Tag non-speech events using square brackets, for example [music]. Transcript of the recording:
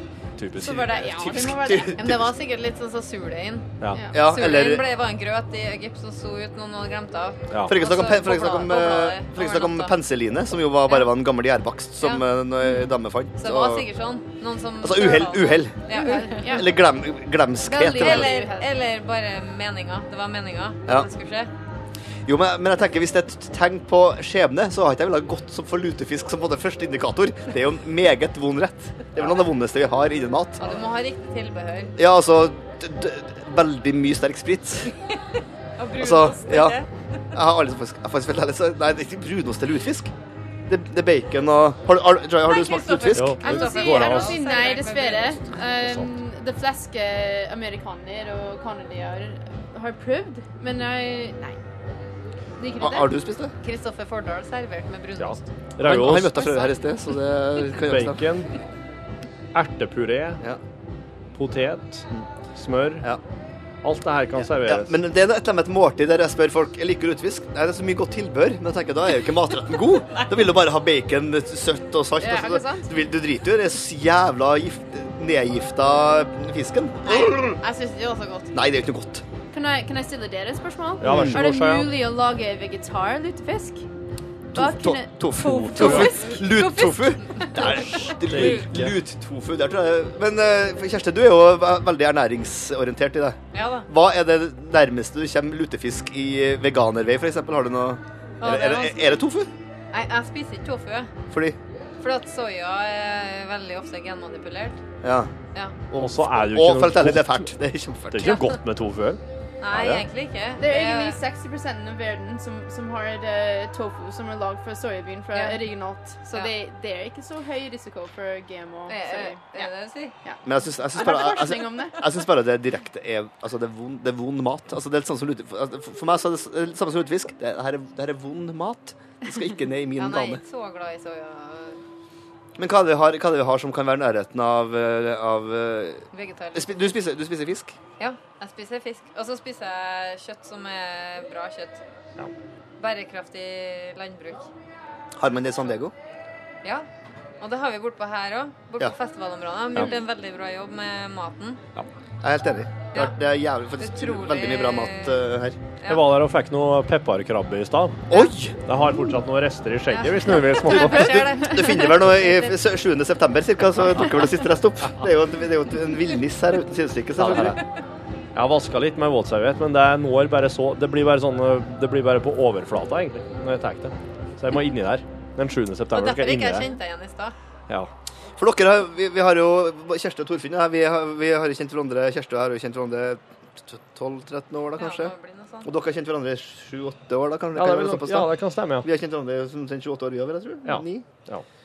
Typisk. Så var det Ja, det må Typisk. være det. Men det var sikkert litt sånn som surdeig. Ja. Ja. Ja, Surdeig eller ble var en grøt i Egypt som så ut noen hadde glemt av. Ja. For ikke å snakke om, Altså, pe- for ikke å snakke om, bobla- bobla eh, det for ikke å snakke om over natta. penseline, som jo var, bare var en gammel gjærbakst som Ja. eh, en dame fant. Så det var og- sikkert sånn. Noen som Altså, uhell- søla. uhell. Ja, uhell. Ja. Eller glem, glemskhet. Veldig i hvert fall. Eller, eller bare meninga. Det var meninga Ja. at det skulle skje. Jo, men, men jeg tenker hvis det er et tegn på skjebne, så har ikke jeg villet gått som for lutefisk som både første indikator. Det er jo en meget vond rett. Det er vel noe av det vondeste vi har innen mat. Og du må ha riktig tilbehør. Ja, altså d d Veldig mye sterk sprit. Og Altså, brunost. ja. ikke? Jeg har aldri faktisk, jeg har faktisk veldig, så- Nei, det er ikke brunost til lutefisk. Det, det er bacon og Har, du- har, du- Joy, har du Nei, smakt Kristoffer. lutefisk? Jo, Jeg må det Altså, si, går går jeg an må å si nei, dessverre. Um, de fleste amerikanere og canadiere har prøvd, men jeg Nei. Liker Ah, Har, har ikke det. du spist det? Kristoffer Fordal servert med ja. brunost. Han, han Rauås, møtte deg for øvrig her i sted, så det kan jeg bestemme. bacon, ertepuré, Ja. potet, smør. Ja. Alt det her kan Ja, serveres. men det er noe- et eller annet med et måltid der jeg spør folk jeg liker lutefisk. Nei, det er så mye godt tilbehør, men jeg tenker da er jo ikke matretten god. Da vil du bare ha bacon søtt og salt. Ja, og så- ikke sant? du, vil, du driter jo i den jævla gift, nedgifta fisken. Jeg syns det var så godt. Nei, det er jo ikke noe godt. Kan jeg, kan jeg stille dere et spørsmål? Ja, vær så er det god, Shayan. mulig å lage vegetar-lutefisk? Hva To- kunne- to- Tofu. Tofu. Tofu. Tofisk. Lut-tofu. Steike. Lut-tofu. Der tror jeg Men eh, Kjersti, du er jo ve- veldig ernæringsorientert i det. Ja da. Hva er det nærmeste du kommer lutefisk i veganervei, f.eks.? Har du noe Ja, er, det er er, er, er det tofu? Jeg, jeg spiser ikke tofu. jeg. Fordi Fordi at soya er veldig ofte genmanipulert. Ja. Ja. Og så er det jo Og ikke for å noe telle, det er godt. fælt. Det er kjempefælt. Det er ikke noe godt med tofu. Nei, Ja. egentlig ikke. Det er egentlig 60 av verden som, som har et eh, tofu som er lagd fra soyabean fra Ja. originalt, så Ja. det, det er ikke så høy risiko for GMO. Det er soya. det Eh, er det du sier. Men jeg syns, jeg syns Jeg har bare, hørt jeg, forskning jeg, om [laughs] det. jeg syns bare det direkte er Altså, det er vond, det er vond mat. Altså, det er litt sånn som lute, for, altså, for meg så er det s- det er litt samme som lutefisk. Det, her er, det her er vond mat. Det skal ikke ned i min Ja, nei, jeg dame. er ikke så glad i soya. Men hva er, det vi har, hva er det vi har som kan være i nærheten av, eh, av eh, Vegetar. spi- du, spiser, du spiser fisk? Ja, jeg spiser fisk. Og så spiser jeg kjøtt som er bra kjøtt. Ja. Bærekraftig landbruk. Har man det i San Diego? Ja. Og det har vi bortpå her òg. Bortpå Ja. på festivalområdet. De har gjort en veldig bra jobb med maten. Jeg er helt enig. Det er, det er jævlig, faktisk Utrolig- veldig mye bra mat eh, her. Jeg var der og fikk noe pepperkrabbe i stad. Oi! Jeg har fortsatt noen rester i skjegget, hvis noen vil smake på. Ser det. Du finner vel noe [laughs] i f- 7. september cirka, så dukker vel det siste rest opp. Det er jo, det er jo en villniss her uten sidestykke, selvfølgelig. Jeg har vaska litt med våtserviett, men det når bare så Det blir bare sånn eh, Det blir bare på overflata, egentlig, når jeg tar det. Så jeg må inni der. Den 7. Og september skal derfor jeg ikke inni jeg der. kjente deg igjen i stad. Ja. For dere, har- vi, vi har jo Kjersti og Torfinn, ja, vi, har- vi har jo kjent hverandre Kjersti og jeg har jo kjent hverandre t- 12-13 år, da kanskje. Ja, det må bli noe sånt. Og dere har kjent hverandre i 7-8 år, da kan Ja, det, kan være vil, såpass, ja, da. det kan stemme, ja. Vi har kjent hverandre som omtrent 28 år, vi òg, vil jeg tro. Ja. Ni. ja.